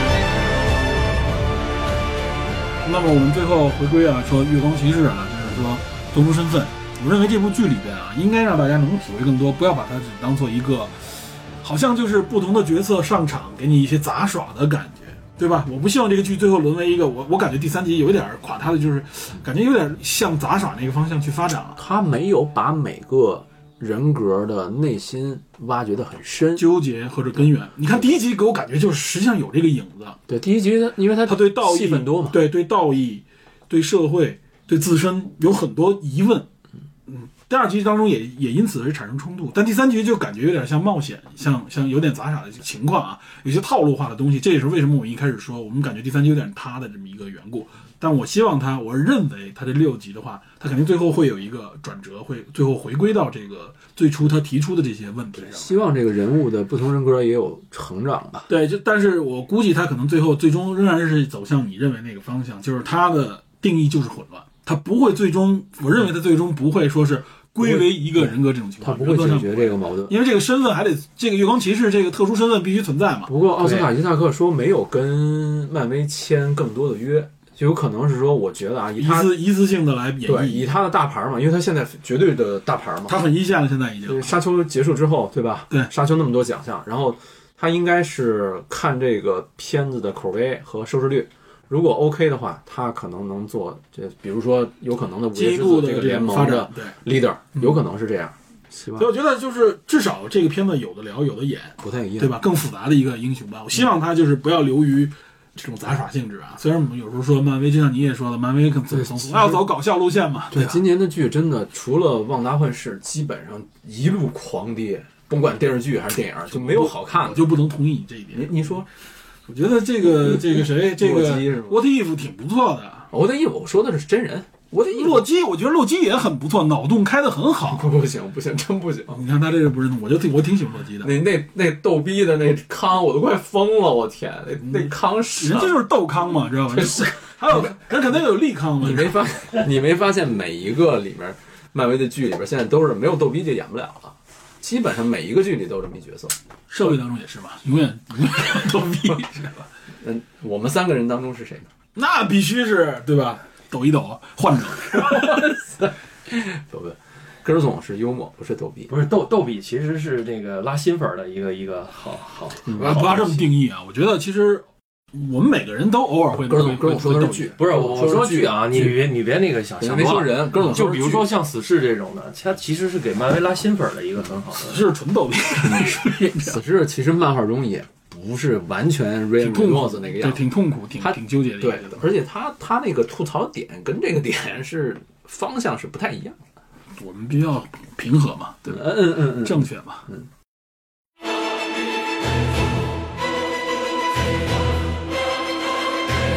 那么我们最后回归啊，说月光骑士啊，就是说特殊身份。我认为这部剧里边啊，应该让大家能体会更多，不要把它只当做一个，好像就是不同的角色上场给你一些杂耍的感觉，对吧？我不希望这个剧最后沦为一个我，我感觉第三集有点垮塌的，就是感觉有点向杂耍那个方向去发展了。他没有把每个人格的内心挖掘的很深。纠结或者根源，你看第一集给我感觉就是实际上有这个影子，对，第一集因为他他对道义戏份多嘛，对对道义、对社会、对自身有很多疑问。嗯第二局当中也也因此而产生冲突，但第三局就感觉有点像冒险，像像有点杂耍的情况啊，有些套路化的东西。这也是为什么我一开始说我们感觉第三局有点塌的这么一个缘故。但我希望他，我认为他这六集的话，他肯定最后会有一个转折，会最后回归到这个最初他提出的这些问题上。希望这个人物的不同人格也有成长吧。对，就但是我估计他可能最后最终仍然是走向你认为那个方向，就是他的定义就是混乱，他不会最终，我认为他最终不会说是归为一个人格这种情他况，不会原则解上决这个矛盾。因为这个身份还得这个月光骑士这个特殊身份必须存在嘛。不过奥斯卡伊萨克说没有跟漫威签更多的约，就有可能是说，我觉得啊，以一他次一次性的来演对以绎，他的大牌嘛，因为他现在绝对的大牌嘛，他很一线了，现在已对经。沙丘结束之后，对吧？对沙丘那么多奖项，然后他应该是看这个片子的口碑和收视率，如果 OK 的话，他可能能做这，比如说有可能的午夜进一之步子的这个这联种盟发展嗯的，对， leader，有可能是这样，希所以望我觉得就是至少这个片子有的聊，有的演，不太一样，对？吧？更复杂的一个英雄吧。我希望他就是不要流于这种杂耍性质啊。虽然我们有时候说漫威，就像你也说的，漫威可能走对从其实总要走搞笑路线嘛，对对，啊吧？今年的剧真的除了《旺达幻视》，基本上一路狂跌，甭管电视剧还是电影，就没有好看我的。就不能同意你这一点你。你说，我觉得这个这个谁，这个嗯洛基是吗 What If 挺不错的。哦我的意思，我说的是真人，我的意思，洛基，我觉得洛基也很不错，脑洞开的很好。不行不行，真不行。你看他这个不是，我就挺我挺喜欢洛基的。那那那逗逼的那康，我都快疯了！我天，那那康啊是人这就是豆糠嘛，知道吧？还有人肯定有利康嘛 你。没发你没发现每一个里面漫威的剧里边，现在都是没有逗逼就演不了了，基本上每一个剧里都有这么一角色。社会当中也是嘛，永远永远逗逼， 是吧嗯，我们三个人当中是谁呢？那必须是对吧？抖一抖，换着。对不对？根儿总是幽默，不是逗逼。不是逗逗比，其实是那个拉新粉儿的一个一个好好。嗯不要不要这么定义啊！我觉得其实我们每个人都偶尔会根儿会总，根儿总说的是剧，不是我哦说说剧剧啊，你别你别那个想我想没多说了。人，根儿总就的比是如说剧像死侍这种的，它其实是给漫威拉新粉儿的一个很好嗯的。是纯逗逼， 死侍，其实漫画中也不是完全 r a y 挺痛 r o 苦 s 那个对，样子，挺痛苦，挺他挺纠结的一个对角色。，而且他他那个吐槽点跟这个点是方向是不太一样的。我们比较平和嘛，对吧？嗯嗯嗯嗯，正确嘛。